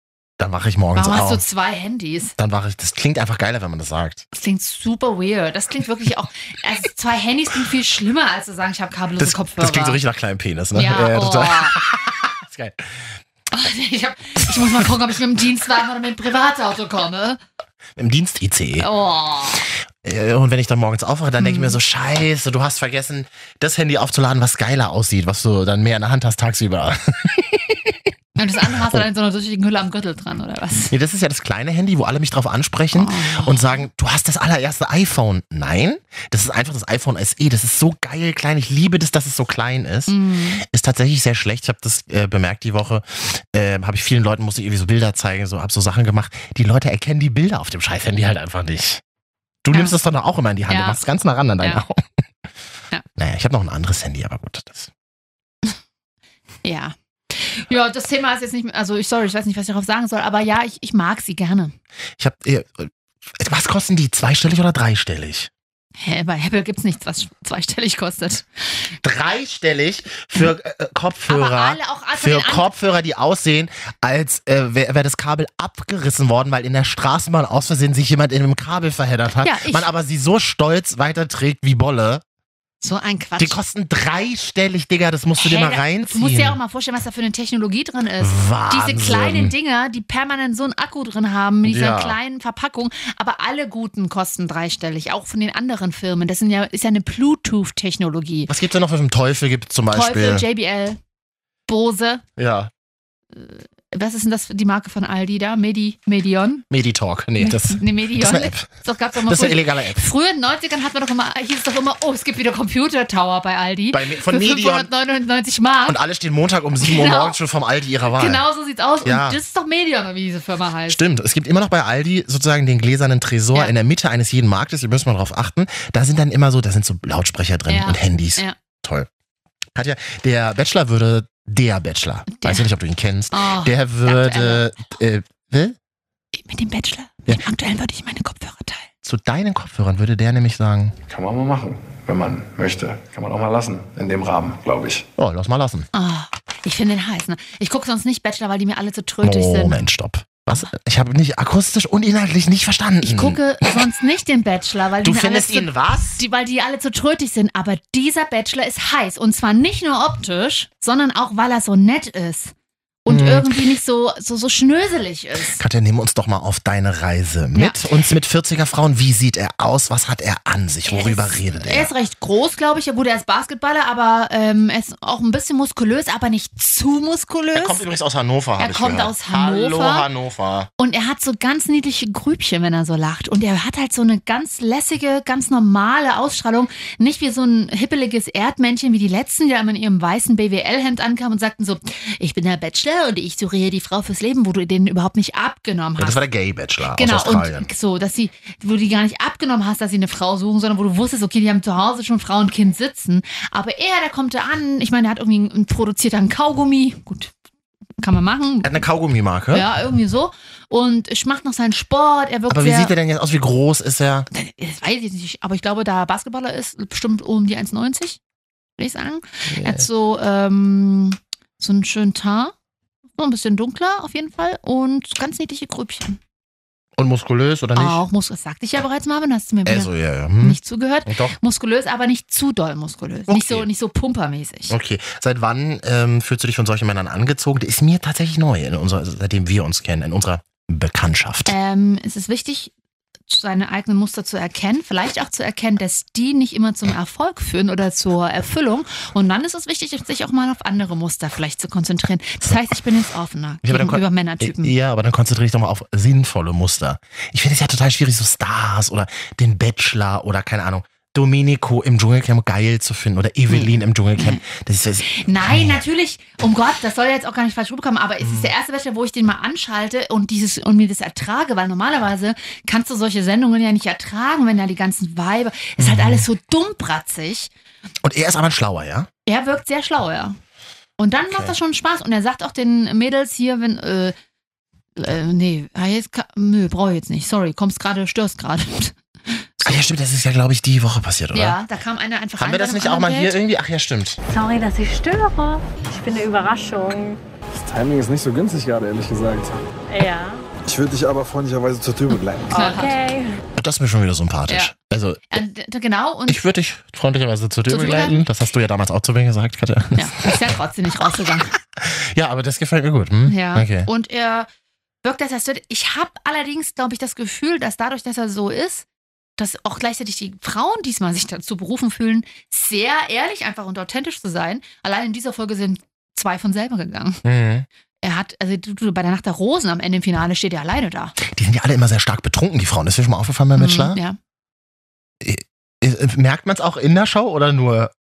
Dann wache ich morgens Warum hast du auf. zwei Handys? Dann wache ich. Das klingt einfach geiler, wenn man das sagt. Das klingt super weird. Das klingt wirklich auch. Also zwei Handys klingt viel schlimmer, als zu sagen, ich habe kabellose Das, Kopfhörer. das klingt so richtig nach kleinem Penis, ne? Ja, total. oh. Das ist geil. ich, hab, ich muss mal gucken, ob ich mit dem Dienstwagen oder mit dem Privatauto komme. Im Dienst-ICE. Oh. Äh, Und wenn ich dann morgens aufwache, dann denke ich mir Mhm. so, scheiße, du hast vergessen, das Handy aufzuladen, was geiler aussieht, was du dann mehr in der Hand hast tagsüber. Und das andere hast du dann in so einer durchsichtigen Hülle am Gürtel dran, oder was? Nee, das ist Oh. ja das kleine Handy, wo alle mich drauf ansprechen Oh. und sagen, du hast das allererste iPhone. Nein, das ist einfach das iPhone SE. Das ist so geil klein. Ich liebe das, dass es so klein ist. Mm. Ist tatsächlich sehr schlecht. Ich habe das äh, bemerkt die Woche. Äh, habe ich vielen Leuten, musste irgendwie so Bilder zeigen, so habe so Sachen gemacht. Die Leute erkennen die Bilder auf dem scheiß Handy halt einfach nicht. Du Ja. nimmst das dann auch immer in die Hand. Ja. Du machst es ganz nah ran an deine Ja. Augen. Ja. Naja, ich habe noch ein anderes Handy, aber gut. Das. Ja. Ja, das Thema ist jetzt nicht, mehr- also ich sorry, ich weiß nicht, was ich darauf sagen soll, aber ja, ich, ich mag sie gerne. Ich habe. Äh, was kosten die? Zweistellig oder dreistellig? Hä, bei Apple gibt's nichts, was zweistellig kostet. Dreistellig für äh, Kopfhörer. aber alle auch also für den anderen- Kopfhörer, die aussehen, als äh, wäre wär das Kabel abgerissen worden, weil in der Straßenbahn aus Versehen sich jemand in einem Kabel verheddert hat. Ja, ich- man aber sie so stolz weiterträgt wie Bolle. So ein Quatsch. Die kosten dreistellig, Digga, das musst du dir Hä, mal da- reinziehen. Du musst dir auch mal vorstellen, was da für eine Technologie drin ist. Wahnsinn. Diese kleinen Dinger, die permanent so einen Akku drin haben, mit dieser Ja. kleinen Verpackung, aber alle guten kosten dreistellig, auch von den anderen Firmen. Das sind ja, ist ja eine Bluetooth-Technologie. Was gibt's denn noch für einen Teufel? Gibt zum Beispiel. Teufel, JBL, Bose, ja, was ist denn das für die Marke von Aldi da? Medi, Medion? Meditalk. Nee, das, das Ne, ist Medion. eine App. Doch, gab's doch mal Das ist eine früher. illegale App. Früher in den 90ern hat man doch immer, hieß es doch immer, oh, es gibt wieder Computer Tower bei Aldi. Bei, Me- von für Medion. 599 Mark. Und alle stehen Montag um 7 Uhr Genau. morgens schon vom Aldi ihrer Wahl. Genau so sieht's aus. Ja. Und das ist doch Medion, oder wie diese Firma heißt. Stimmt, es gibt immer noch bei Aldi sozusagen den gläsernen Tresor Ja. in der Mitte eines jeden Marktes, ihr müsst mal drauf achten. Da sind dann immer so, da sind so Lautsprecher drin Ja. und Handys. Ja. Toll. Hat ja, der Bachelor würde, der Bachelor, Der. weiß ich nicht, ob du ihn kennst, Oh, der würde, äh, hä? mit dem Bachelor, Ja. mit dem aktuellen würde ich meine Kopfhörer teilen. zu deinen Kopfhörern würde der nämlich sagen, Kann man auch mal machen, wenn man möchte. Kann man auch mal lassen, in dem Rahmen, glaube ich. oh, lass mal lassen. Ah, ich finde den heiß. Ne? Ich gucke sonst nicht Bachelor, weil die mir alle zu trötig sind. Moment, stopp. Was? Ich habe nicht akustisch und inhaltlich nicht verstanden. Ich gucke sonst nicht den Bachelor, weil die Du mir findest alle zu, ihn was? die, weil die alle zu trötig sind. Aber dieser Bachelor ist heiß und zwar nicht nur optisch, sondern auch weil er so nett ist. und Mhm. irgendwie nicht so, so, so schnöselig ist. Katja, nimm uns doch mal auf deine Reise mit. Uns mit 40er Frauen, wie sieht er aus? Was hat er an sich? Worüber redet Er er? ist recht groß, glaube ich. Er wurde als Basketballer, aber ähm, er ist auch ein bisschen muskulös, aber nicht zu muskulös. Er kommt übrigens aus Hannover. hab Er ich kommt gehört. aus Hallo Hannover. Hannover. Und er hat so ganz niedliche Grübchen, wenn er so lacht. Und er hat halt so eine ganz lässige, ganz normale Ausstrahlung. Nicht wie so ein hippeliges Erdmännchen wie die letzten, die da immer in ihrem weißen BWL-Hemd ankamen und sagten so, ich bin der Bachelor und ich suche hier die Frau fürs Leben, wo du denen überhaupt nicht abgenommen Ja, das hast. war der Gay Bachelor Genau, aus Australien. und so, dass sie, wo du die gar nicht abgenommen hast, dass sie eine Frau suchen, sondern wo du wusstest, okay, die haben zu Hause schon Frau und Kind sitzen. Aber er, der kommt da an, ich meine, der hat irgendwie einen- einen, produziert einen Kaugummi. Gut, kann man machen. Er hat eine Kaugummimarke. Ja, irgendwie so. Und ich macht noch seinen Sport. Er wirkt Aber wie sehr, sieht er denn jetzt aus? Wie groß ist er? Das weiß ich nicht. Aber ich glaube, da er Basketballer ist, bestimmt um die 1,90, würde ich sagen. Er hat so, ähm, so einen schönen Teint. So ein bisschen dunkler auf jeden Fall. Und ganz niedliche Grübchen. Und muskulös oder nicht? Auch muss, das sagte ich ja bereits, Marvin, hast du mir wieder Also, ja, ja. Hm. nicht zugehört. Doch. Muskulös, aber nicht zu doll muskulös. Nicht so, nicht so pumpermäßig. Okay. Seit wann ähm, fühlst du dich von solchen Männern angezogen? Das ist mir tatsächlich neu, in unserer, seitdem wir uns kennen, in unserer Bekanntschaft. Ähm, es ist wichtig, seine eigenen Muster zu erkennen, vielleicht auch zu erkennen, dass die nicht immer zum Erfolg führen oder zur Erfüllung. Und dann ist es wichtig, sich auch mal auf andere Muster vielleicht zu konzentrieren. Das heißt, ich bin jetzt offener Ja, aber dann kon- gegenüber Männertypen. Ja, aber dann konzentriere ich doch mal auf sinnvolle Muster. Ich finde es ja total schwierig, so Stars oder den Bachelor oder keine Ahnung, Domenico im Dschungelcamp geil zu finden oder Evelyn Hm. im Dschungelcamp. Das ist, das Nein, natürlich. Um Gott, das soll ja jetzt auch gar nicht falsch rüberkommen, aber Hm. es ist der erste Bachelor, wo ich den mal anschalte und dieses und mir das ertrage, weil normalerweise kannst du solche Sendungen ja nicht ertragen, wenn da die ganzen Weiber. Ist Mhm. halt alles so dummbratzig. Und er ist aber ein Schlauer, ja? Er wirkt sehr schlau, ja. Und dann Okay. macht das schon Spaß. Und er sagt auch den Mädels hier, wenn, äh, äh nee, ah, jetzt, ka- nö, brauche ich jetzt nicht. Sorry, kommst gerade, störst gerade. Ah, ja, stimmt, das ist ja, glaube ich, die Woche passiert, oder? Ja, da kam einer einfach Haben wir rein bei das einem nicht auch mal anderen hier Date. irgendwie? Ach ja, stimmt. Sorry, dass ich störe. Ich bin eine Überraschung. Das Timing ist nicht so günstig gerade, ehrlich gesagt. Ja. Ich würde dich aber freundlicherweise zur Tür begleiten. Okay. Das ist mir schon wieder sympathisch. Ja. Also, Und, äh, Genau, und ich würde dich freundlicherweise zur Tür Zur Tür begleiten. begleiten? Das hast du ja damals auch zu mir gesagt, Katja. ja, ist ja trotzdem nicht rausgegangen. Ja, aber das gefällt mir gut. Hm? Ja. Okay. Und er wirkt das, als würde. Ich habe allerdings, glaube ich, das Gefühl, dass dadurch, dass er so ist, dass auch gleichzeitig die Frauen diesmal sich dazu berufen fühlen, sehr ehrlich einfach und authentisch zu sein. Allein in dieser Folge sind zwei von selber gegangen. Mhm. Er hat, also du, du, bei der Nacht der Rosen am Ende im Finale steht er alleine da. Die sind ja alle immer sehr stark betrunken, die Frauen. Ist dir schon mal aufgefallen beim Bachelor? Mhm, ja. Äh, Merkt man es auch in der Show oder nur